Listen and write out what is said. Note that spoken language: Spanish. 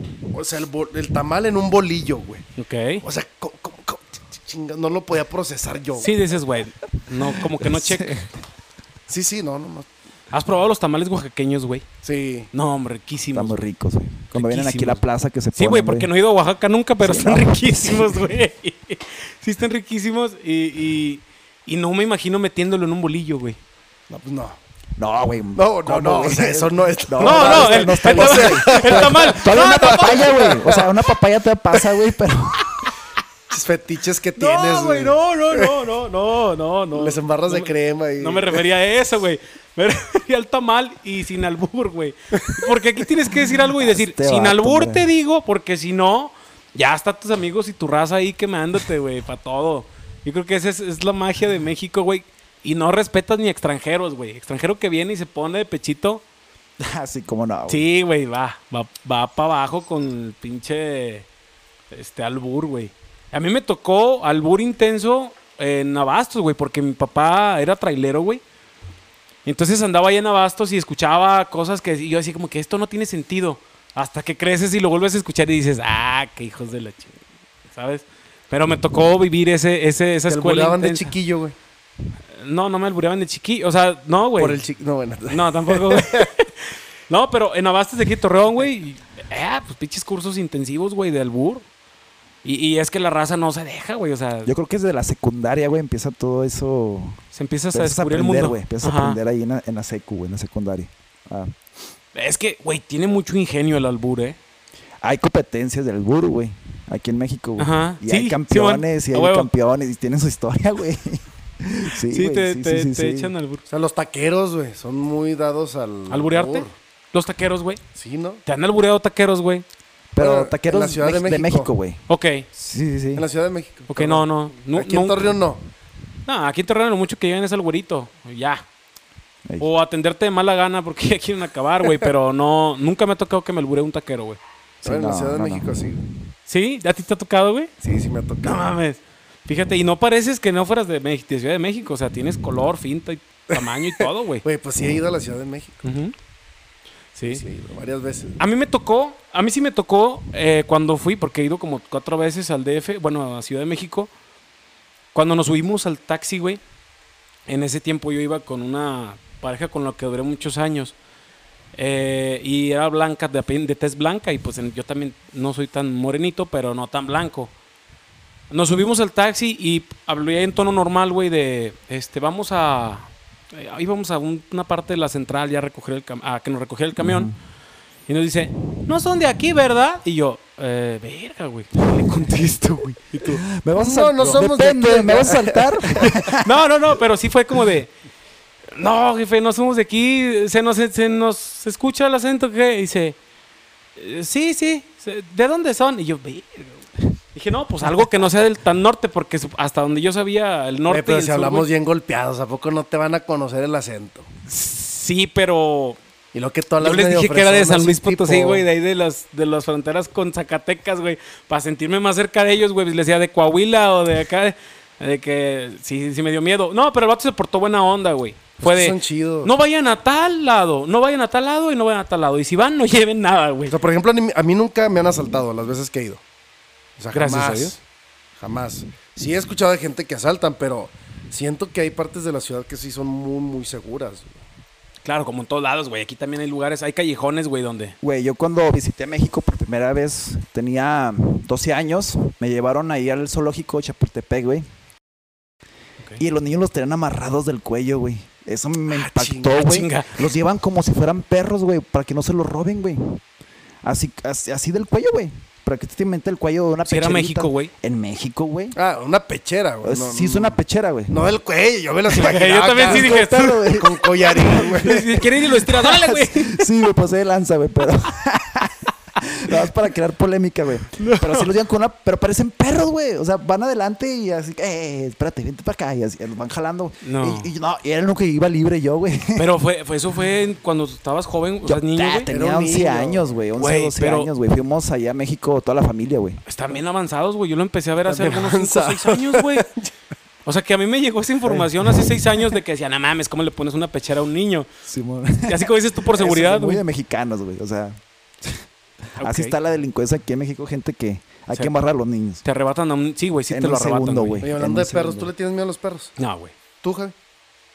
o sea, el, bol- el tamal en un bolillo, güey. Ok. O sea, co- co- co- ch- chinga, no lo podía procesar yo. Sí, güey. dices, güey. No, como que no checa. Sí, sí, no, no, no. ¿Has probado los tamales oaxaqueños, güey? Sí. No, hombre, riquísimos. Están muy ricos, güey. Cuando vienen aquí a la Riquísimos. plaza que se Sí, güey, ponen, porque no he ido a Oaxaca nunca, pero Sí, están no. riquísimos, güey. sí, están riquísimos y, y, y no me imagino metiéndolo en un bolillo, güey. No, pues no. No, güey. No, no, ¿Cómo, no. O güey? sea, eso no es. No, No, no, está- el, no está el bien. tamal. El tamal. Todavía una papaya, güey. O sea, una papaya te pasa, güey, pero... Esos fetiches que tienes. No, güey, no, no, no, no, no, no, no. Les embarras No de me- crema y. No me refería a eso, güey. Me refería al tamal y sin albur, güey. Porque aquí tienes que decir algo y decir, Este sin vato, albur güey. te digo, porque si no, ya está tus amigos y tu raza ahí quemándote, güey, para todo. Yo creo que esa es, es la magia de México, güey. Y no respetas ni a extranjeros, güey. Extranjero que viene y se pone de pechito. Así como no, güey. Sí, güey, va, va, va para abajo con el pinche este albur, güey. A mí me tocó albur intenso en Abastos, güey, porque mi papá era trailero, güey. Entonces andaba ahí en Abastos y escuchaba cosas que y yo así como que esto no tiene sentido. Hasta que creces y lo vuelves a escuchar y dices, ah, qué hijos de la chingada, ¿sabes? Pero me tocó vivir ese, ese, esa Te escuela. albureaban de intensa. chiquillo, güey. No, no me albureaban de chiqui. O sea, no, güey. Por el chiquillo. No, bueno. No, tampoco, güey. no, pero en Abastos de aquí de Torreón, güey. y- Eh, pues pinches cursos intensivos, güey, de albur. Y, y es que la raza no se deja, güey. O sea, Yo creo que desde la secundaria, güey, empieza todo eso... se empiezas a Empiezas a descubrir el aprender, mundo. güey. Empiezas Ajá. a aprender ahí en la, en la secu, güey, en la secundaria. Ah. Es que, güey, tiene mucho ingenio el albur, eh. Hay competencias del albur, güey. Aquí en México, güey. Ajá. Y Sí, hay Simón. campeones, A y hay huevo. campeones, y tienen su historia, güey. Sí, Sí, güey, te, sí, te- sí, sí, te sí. echan albur. O sea, los taqueros, güey, son muy dados al. ¿Alburearte? albur. Los taqueros, güey. Sí, ¿no? Te han albureado taqueros, güey. Pero Bueno, taqueros en la Ciudad de Mex- de México. México, güey. Ok. Sí, sí, sí. En la Ciudad de México. Ok, no, no. no Aquí en nunca- Torreón no. No, aquí en Torreón lo mucho que llegan es al güerito. Ya. Ahí. O atenderte de mala gana porque ya quieren acabar, güey. Pero no, nunca me ha tocado que me alburee un taquero, güey. Sí, Pero en la no, Ciudad de no, no. México sí. güey. ¿Sí? ¿A ti te ha tocado, güey? Sí, sí me ha tocado. No mames. Fíjate, y no pareces que no fueras de, Mex- de Ciudad de México. O sea, tienes color, finta y tamaño y todo, güey. Güey, pues sí he ido a la Ciudad de México. Ujú. Sí. Sí, he ido varias veces. A mí me tocó, a mí sí me tocó eh, cuando fui, porque he ido como cuatro veces al DF, bueno, a Ciudad de México. Cuando nos subimos al taxi, güey, en ese tiempo yo iba con una pareja con la que duré muchos años. eh, y era blanca, de, ape- de tez blanca, y pues en- yo también no soy tan morenito, pero no tan blanco. Nos subimos al taxi y hablé en tono normal, güey, de, este, vamos a, eh, íbamos a un- una parte de la central ya a recoger el, cam- a que nos recogiera el camión. Y nos dice, no son de aquí, ¿verdad? Y yo, eh, verga, güey. Le contesto, güey. Y tú, ¿Me vas a No, saltar? no somos de Depende, aquí, ¿me vas a saltar? No, no, no, pero sí fue como de. No, jefe, no somos de aquí. Se nos, se nos escucha el acento que dice. "Eh, Sí, sí. se- ¿De dónde son? Y yo, "Verga, güey". Dije, no, pues algo que no sea del tan norte, porque su- hasta donde yo sabía, el norte. Güey, y pero el si sur, hablamos güey, bien golpeados, ¿a poco no te van a conocer el acento? Sí, pero. Y lo que todas las Yo les medio dije que era de fresonas, San Luis tipo- Potosí, güey, de ahí de las, de las fronteras con Zacatecas, güey. Para sentirme más cerca de ellos, güey. pues, Les decía de Coahuila o de acá. De que sí, sí me dio miedo. No, pero el vato se portó buena onda, güey. Fue Es que de. Pues son chidos. No vayan a tal lado, no vayan a tal lado y no vayan a tal lado. Y si van, no lleven nada, güey. O sea, por ejemplo, a mí- a mí nunca me han asaltado las veces que he ido. O sea, Gracias jamás, a Dios. Jamás. Sí he escuchado de gente que asaltan, pero siento que hay partes de la ciudad que sí son muy, muy seguras. güey. Claro, como en todos lados, güey. Aquí también hay lugares, hay callejones, güey, donde. Güey, yo cuando visité México por primera vez, tenía 12 años, me llevaron ahí al zoológico de Chapultepec, güey. Ok. Ah, Y los niños los tenían amarrados del cuello, güey. Eso chinga, me impactó, güey. chinga. Los llevan como si fueran perros, güey, para que no se los roben, güey. Así, así, así del cuello, güey. Prácticamente el cuello de una Si era pecherita. México, güey. En México, güey. Ah, una pechera, güey. Es- No, Pues sí, es una pechera, güey. No del cuello, yo me las imaginaba. Yo también acá, sí dije, con- "Tú". Con collarín, güey. Si quieren y lo estiras, dale, güey. Sí, me pasé de lanza, güey, pero. Nada más para crear polémica, güey. Pero sí los llevan con una. Pero parecen perros, güey. O sea, van adelante y así, eh, espérate, vente para acá. Y así, los van jalando. No. Y, y no, y era lo que iba libre yo, güey. Pero fue, fue, eso fue en- cuando estabas joven, o sea, Yo niño, ah, güey. Era tenía un 11 niño. años, güey. 11, Güey, 12 pero- años, güey. Fuimos allá a México, toda la familia, güey. Están bien avanzados, güey. Yo lo empecé a ver hace También algunos 5 o 6 años, güey. O sea, que a mí me llegó esa información hace 6 años de que decían, no mames, ¿cómo le pones una pechera a un niño? Simón. Y así como dices tú por seguridad, Muy güey. de mexicanos, güey. O sea, así Ok. está la delincuencia aquí en México, gente que sea, hay que embarrar a los niños. Te arrebatan a un... Sí, güey, sí En te lo un arrebatan, segundo, güey. güey. Oye, hablando En de un perros, ¿tú segundo. le tienes miedo a los perros? No, güey. ¿Tú, Javi?